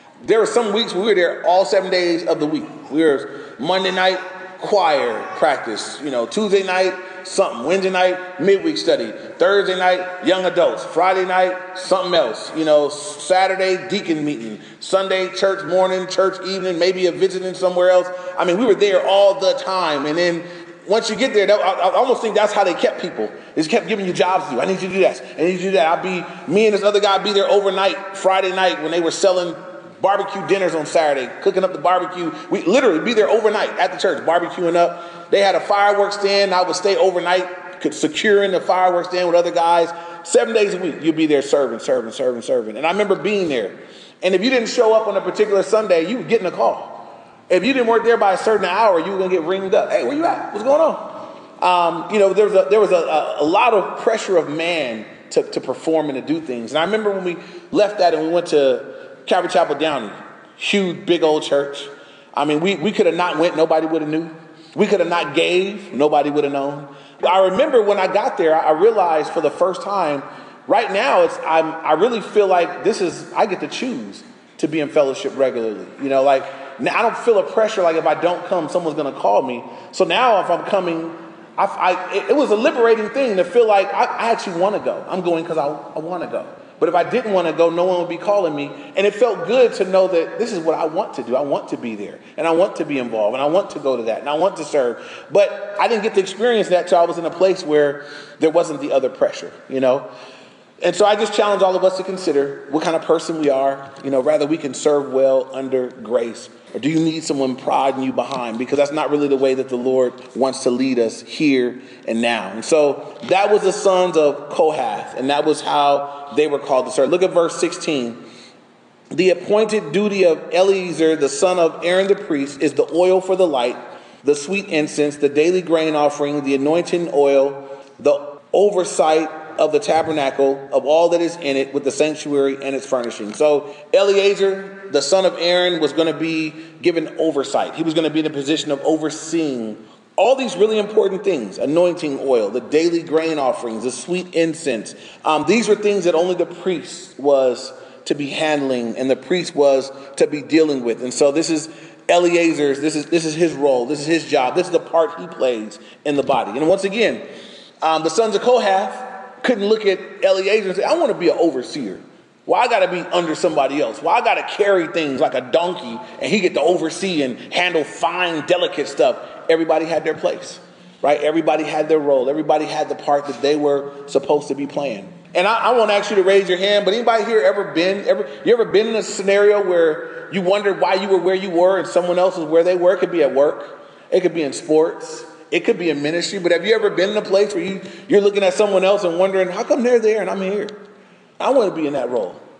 There were some weeks we were there all seven days of the week. We were Monday night choir practice, you know, Tuesday night something. Wednesday night, midweek study. Thursday night, young adults. Friday night, something else. You know, Saturday, deacon meeting. Sunday, church morning, church evening, maybe a visiting somewhere else. I mean, we were there all the time. And then once you get there, that, I, I, almost think that's how they kept people. They kept giving you jobs to do. I need you to do that. I need you to do that. I'll be, me and this other guy be there overnight, Friday night, when they were selling barbecue dinners on Saturday, cooking up the barbecue. We literally be there overnight at the church, barbecuing up. They had a fireworks stand. I would stay overnight, could securing the fireworks stand with other guys. Seven days a week, you'd be there serving, serving, serving, serving. And I remember being there. And if you didn't show up on a particular Sunday, you were getting a call. If you didn't work there by a certain hour, you were to get ringed up. Hey, where you at? What's going on? Um, you know, there was, a, there was a, a lot of pressure of man to, to perform and to do things. And I remember when we left that and we went to Calvary Chapel Downey, huge, big old church. I mean, we, we could have not went, nobody would have knew. We could have not gave, nobody would have known. I remember when I got there, I realized for the first time, right now, it's I'm, I really feel like this is I get to choose to be in fellowship regularly. You know, like now I don't feel a pressure like if I don't come, someone's going to call me. So now if I'm coming, I, I, it, was a liberating thing to feel like I, I actually want to go. I'm going because I, I want to go. But if I didn't want to go, no one would be calling me. And it felt good to know that this is what I want to do. I want to be there. And I want to be involved. And I want to go to that. And I want to serve. But I didn't get to experience that till I was in a place where there wasn't the other pressure, you know? And so I just challenge all of us to consider what kind of person we are. You know, rather we can serve well under grace. Or do you need someone prodding you behind? Because that's not really the way that the Lord wants to lead us here and now. And so that was the sons of Kohath, and that was how they were called to serve. Look at verse 16. The appointed duty of Eleazar, the son of Aaron the priest, is the oil for the light, the sweet incense, the daily grain offering, the anointing oil, the oversight of the tabernacle, of all that is in it, with the sanctuary and its furnishing. So Eleazar, the son of Aaron, was going to be given oversight. He was going to be in a position of overseeing all these really important things anointing oil, the daily grain offerings, the sweet incense. Um, these were things that only the priest was to be handling and the priest was to be dealing with. And so this is Eleazar's, this is, this is his role, this is his job, this is the part he plays in the body. And once again, um, the sons of Kohath couldn't look at Eleazar and say, I want to be an overseer. Why I got to be under somebody else? Why I got to carry things like a donkey and he get to oversee and handle fine, delicate stuff? Everybody had their place, right? Everybody had their role. Everybody had the part that they were supposed to be playing. And I, I won't ask you to raise your hand, but anybody here ever been ever you ever been in a scenario where you wondered why you were where you were and someone else was where they were? It could be at work, it could be in sports, it could be a ministry. But have you ever been in a place where you you're looking at someone else and wondering how come they're there and I'm here? I want to be in that role.